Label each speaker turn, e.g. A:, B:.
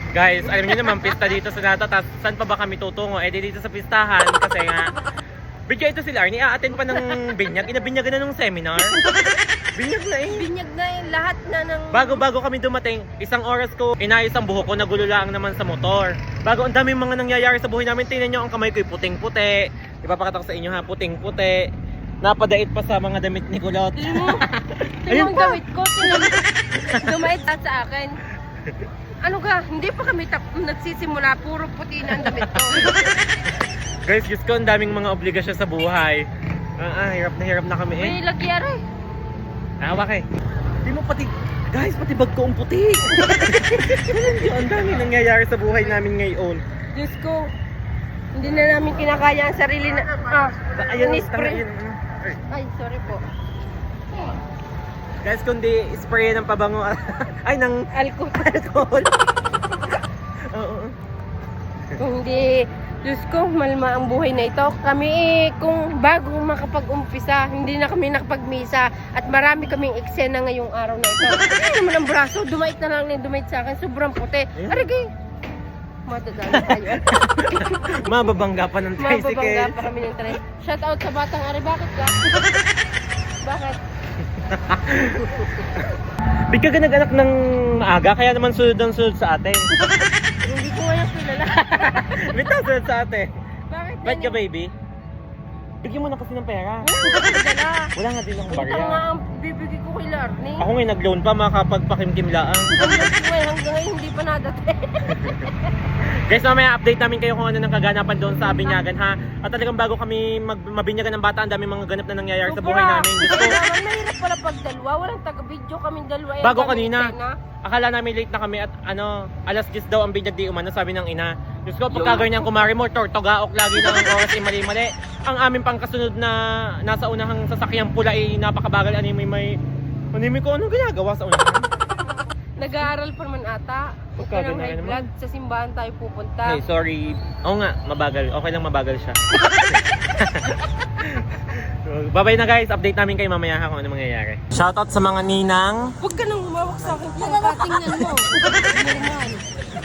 A: Guys, alam niyo naman, pista dito sa Nata. Tas, saan pa ba kami tutungo? Eh, di dito sa pistahan. Kasi nga, video ito si Larny. A-attend pa ng binyag. Inabinyagan na ng seminar. Binyag na eh.
B: Binyag na yung lahat na ng...
A: Bago-bago kami dumating, isang oras ko, inayos ang buhok ko, nagulo lang naman sa motor. Bago, ang daming mga nangyayari sa buhay namin. Tingnan nyo, ang kamay ko'y puting-puti. Ipapakita ko sa inyo ha, puting-puti. Napadait pa sa mga damit ni Kulot.
B: Tingnan mo. Tingnan
A: Ayun
B: mo ang
A: pa.
B: damit ko. Mo. Dumait sa akin. Ano ka? Hindi pa kami tap nagsisimula. Puro puti na ang damit ko.
A: Guys, Diyos ko, ang daming mga obligasyon sa buhay. Ah, ah, hirap na hirap na kami eh.
B: May lagyari.
A: Awa kay. Di mo pati, guys, pati bag ko ang puti. Ang dami nangyayari sa buhay namin ngayon.
B: Diyos ko. Hindi na namin kinakaya ang sarili na... Ah,
A: Ayun,
B: in-spray.
A: ayun. Ay.
B: Ay, sorry po.
A: Guys, kundi spray ng pabango, ay, ng
B: Alcohol.
A: alcohol. Oo.
B: Kung hindi, Diyos ko, malma ang buhay na ito. Kami eh, kung bago makapag-umpisa, hindi na kami nakapagmisa at marami kaming eksena ngayong araw na ito. Ay naman ang braso, dumait na lang na dumait sa akin, sobrang puti.
A: Ayun.
B: Arigay! Matadala tayo.
A: Mababangga pa ng
B: Mababangga
A: tricycle.
B: pa kami ng tren. Shout out sa batang Ari, bakit ka? bakit?
A: Bigka ka nag-anak ng maaga, kaya naman sunod ang sunod sa atin.
B: Hindi ko yung kilala.
A: Bita sunod sa atin.
B: bakit?
A: Ba't ka, baby? Bigyan mo na kasi ng pera.
B: Wala nga
A: din akong
B: Ito nga
A: barya.
B: ang bibigay ko kay Larny.
A: Ako ngayon nag-loan pa, makakapagpakimkim laang.
B: Hanggang ngayon, hanggang ngayon hindi pa nadating.
A: Guys, mamaya update namin kayo kung ano nang kaganapan doon sa Binyagan ha. At talagang bago kami mag mabinyagan ng bata, ang daming mga ganap na nangyayari sa buhay namin. Diyos ko.
B: Naman, mahirap pala pag dalawa. Walang taga-video kaming dalawa. eh.
A: Bago
B: Ang
A: kanina.
B: eksena.
A: Akala namin late na kami at ano, alas 10 daw ang binyag di umano, sabi ng ina. Diyos ko, pagka ganyan kumari mo, tortogaok lagi na ang oras ay mali-mali. Ang aming pangkasunod na nasa unahang sasakyang pula ay napakabagal. Ano may may... Ano ko, anong ginagawa sa unahan?
B: Nag-aaral pa naman ata.
A: Pagka
B: ng high blood. Sa simbahan tayo pupunta.
A: Hey, sorry. Oo nga, mabagal. Okay lang mabagal siya. Bye-bye na guys. Update namin kayo mamaya ha kung ano mangyayari. Shoutout sa mga ninang.
B: Huwag ka nang humawak sa akin. Pagkatingnan mo. Normal.